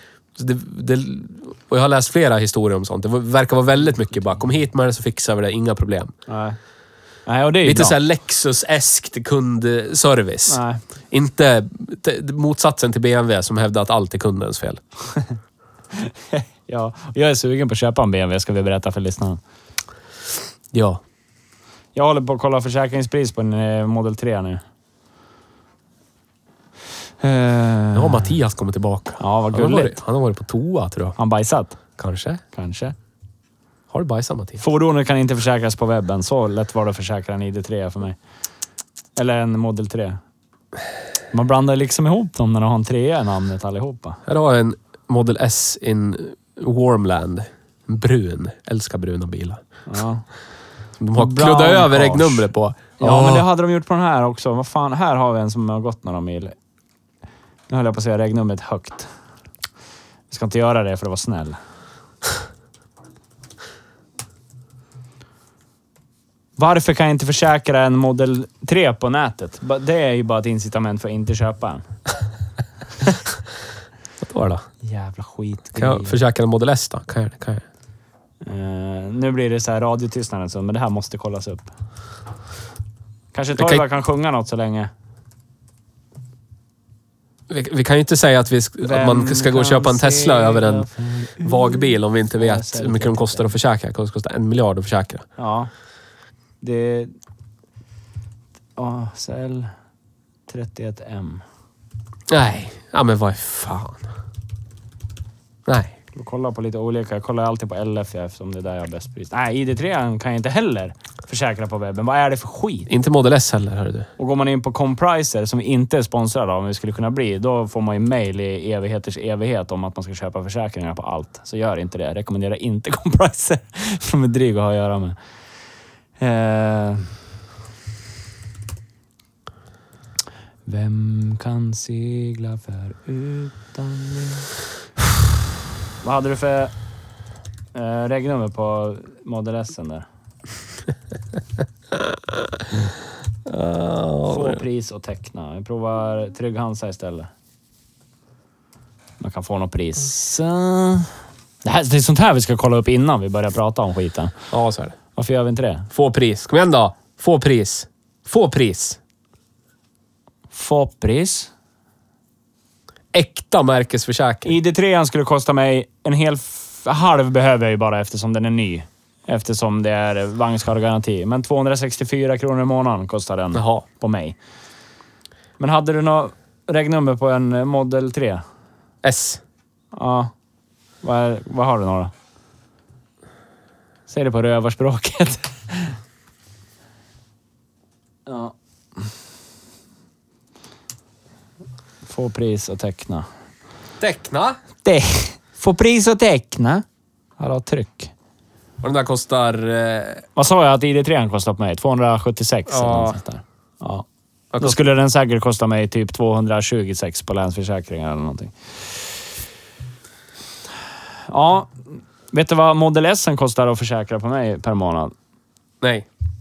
Så det, det, och jag har läst flera historier om sånt. Det var- verkar vara väldigt mycket bara, kom hit med det så fixar vi det, inga problem. Nej. Nej, och det är ju Lite bra. såhär Lexus-eskt kundservice. Nej. Inte t- motsatsen till BMW som hävdar att allt är kundens fel. Ja, och jag är sugen på att köpa en BMW, ska vi berätta för lyssnarna. Ja. Jag håller på att kolla försäkringspris på en eh, Model 3 nu. Nu har Mattias kommit tillbaka. Eh, Ja, vad han, har varit, gulligt. han har varit på toa tror jag. Han bajsat? Kanske. Kanske. Har du bajsat Mattias? Fordonet kan inte försäkras på webben. Så lätt var det att försäkra en ID3 för mig. Eller en Model 3. Man blandar liksom ihop dem när de har en 3 i namnet allihopa. Här har jag en Model S in Warmland. En Brun. Älskar bruna bilar. Ja, Som de har Brown kluddat över Cars. regnumret på. ja men det hade de gjort på den här också. Vad fan, här har vi en som har gått några mil. Nu höll jag på att säga regnumret högt. Vi ska inte göra det för att vara snäll. Varför kan jag inte försäkra en Model 3 på nätet? Ba- Det är ju bara ett incitament för att inte köpa en. Vad var det då? Jävla skit. Kan jag försäkra en Model S då? Kan jag, det? kan jag. det? Eh, nu blir det så här radiotystnad en stund, men det här måste kollas upp. Kanske kan- Torva kan... sjunga något så länge. Vi, vi kan ju inte säga att, vi, sk- att man ska gå och köpa en Tesla över en vagbil om vi inte vet hur mycket de kostar att försäkra. Det kostar en miljard att försäkra. Ja. Det... ASL 31M. Nej, ja men vad fan. Nej. Jag kollar på lite olika. Jag kollar alltid på LF eftersom det är där jag har bäst pris. Nej, ID3 kan jag inte heller försäkra på webben. Vad är det för skit? Inte Model S heller, hörru du. Och går man in på Compricer, som vi inte är sponsrade av, men vi skulle kunna bli, då får man ju mejl i evigheters evighet om att man ska köpa försäkringar på allt. Så gör inte det. Jag rekommenderar inte Compricer. De är dryga att ha att göra med. Eh. Vem kan segla för utan mig? Vad hade du för eh, regnummer på Model S där? Få pris och teckna. Vi provar Trygg Hansa istället. Man kan få något pris. Eh, Det, här, det är sånt här vi ska kolla upp innan vi börjar prata om skiten. Ja, så är det. Varför gör vi inte det? Få pris. Kom igen då. Få pris. Få pris. Få pris. Äkta märkesförsäkring. ID3 skulle kosta mig en hel f- halv behöver jag ju bara eftersom den är ny. Eftersom det är vagnskadegaranti. Men 264 kronor i månaden kostar den Jaha. på mig. Men hade du något regnummer på en eh, Model 3? S. Ja. Vad, är, vad har du några? Säg det på rövarspråket. ja. Få pris och teckna. Teckna. Det. Få pris och teckna. Hallå, tryck. Och den där kostar... Eh, Vad sa jag att ID3 kostar på mig? 276 eller Ja. något sånt där. Ja. Vad Då kostar- skulle den säkert kosta mig typ 226 på Länsförsäkringar eller någonting. Ja, vet du vad Model S kostar att försäkra på mig per månad? Nej,